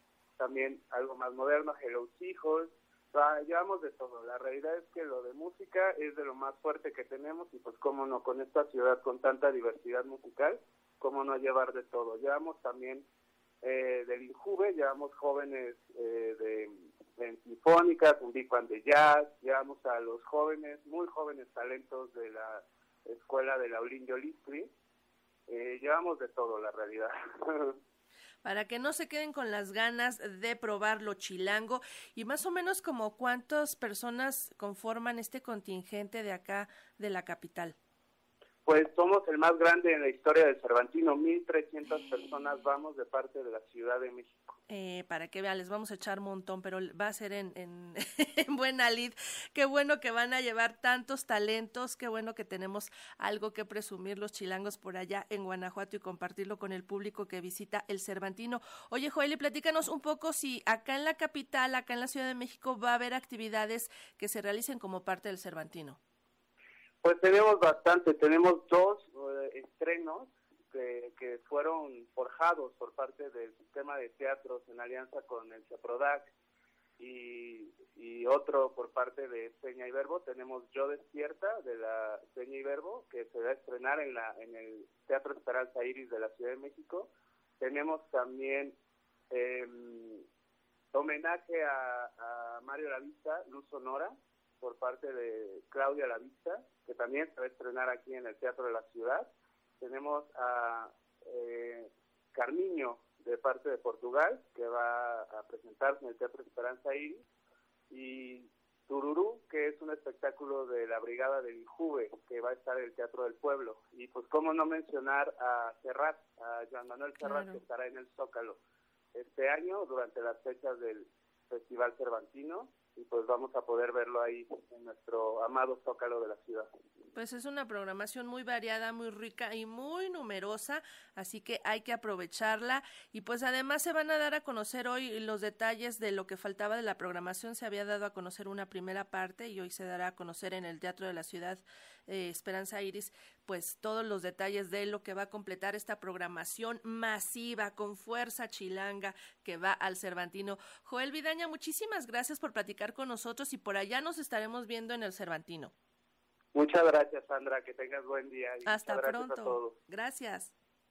también algo más moderno, Hello Hijos, llevamos de todo. La realidad es que lo de música es de lo más fuerte que tenemos y pues cómo no, con esta ciudad con tanta diversidad musical, cómo no llevar de todo. Llevamos también eh, del Injuve, llevamos jóvenes eh, de, de sinfónicas, un big de jazz, llevamos a los jóvenes, muy jóvenes talentos de la escuela de Laulín Yolistri, eh, llevamos de todo la realidad. para que no se queden con las ganas de probar lo chilango y más o menos como cuántas personas conforman este contingente de acá de la capital. Pues somos el más grande en la historia del Cervantino, 1.300 personas vamos de parte de la Ciudad de México. Eh, para que vean, les vamos a echar un montón, pero va a ser en, en, buena lid. Qué bueno que van a llevar tantos talentos, qué bueno que tenemos algo que presumir los chilangos por allá en Guanajuato y compartirlo con el público que visita el Cervantino. Oye, Joel, y platícanos un poco si acá en la capital, acá en la Ciudad de México, va a haber actividades que se realicen como parte del Cervantino. Pues tenemos bastante, tenemos dos eh, estrenos que, fueron forjados por parte del sistema de teatros en alianza con el CEPRODAC y, y otro por parte de Peña y Verbo. Tenemos Yo Despierta de la Peña y Verbo que se va a estrenar en, la, en el Teatro Esperanza Iris de la Ciudad de México. Tenemos también eh, homenaje a, a Mario Lavista, Luz Sonora, por parte de Claudia Lavista, que también se va a estrenar aquí en el Teatro de la Ciudad. Tenemos a eh, Carmiño, de parte de Portugal, que va a presentarse en el Teatro Esperanza Iris, y Tururú, que es un espectáculo de la Brigada del Injuve, que va a estar en el Teatro del Pueblo. Y pues cómo no mencionar a Serrat, a Juan Manuel Serrat, que estará en el Zócalo este año durante las fechas del Festival Cervantino y pues vamos a poder verlo ahí en nuestro amado Zócalo de la ciudad. Pues es una programación muy variada, muy rica y muy numerosa, así que hay que aprovecharla. Y pues además se van a dar a conocer hoy los detalles de lo que faltaba de la programación, se había dado a conocer una primera parte y hoy se dará a conocer en el Teatro de la Ciudad eh, Esperanza Iris, pues todos los detalles de lo que va a completar esta programación masiva con fuerza chilanga que va al Cervantino. Joel Vidaña, muchísimas gracias por platicar con nosotros y por allá nos estaremos viendo en el Cervantino. Muchas gracias, Sandra. Que tengas buen día. Hasta pronto. Gracias.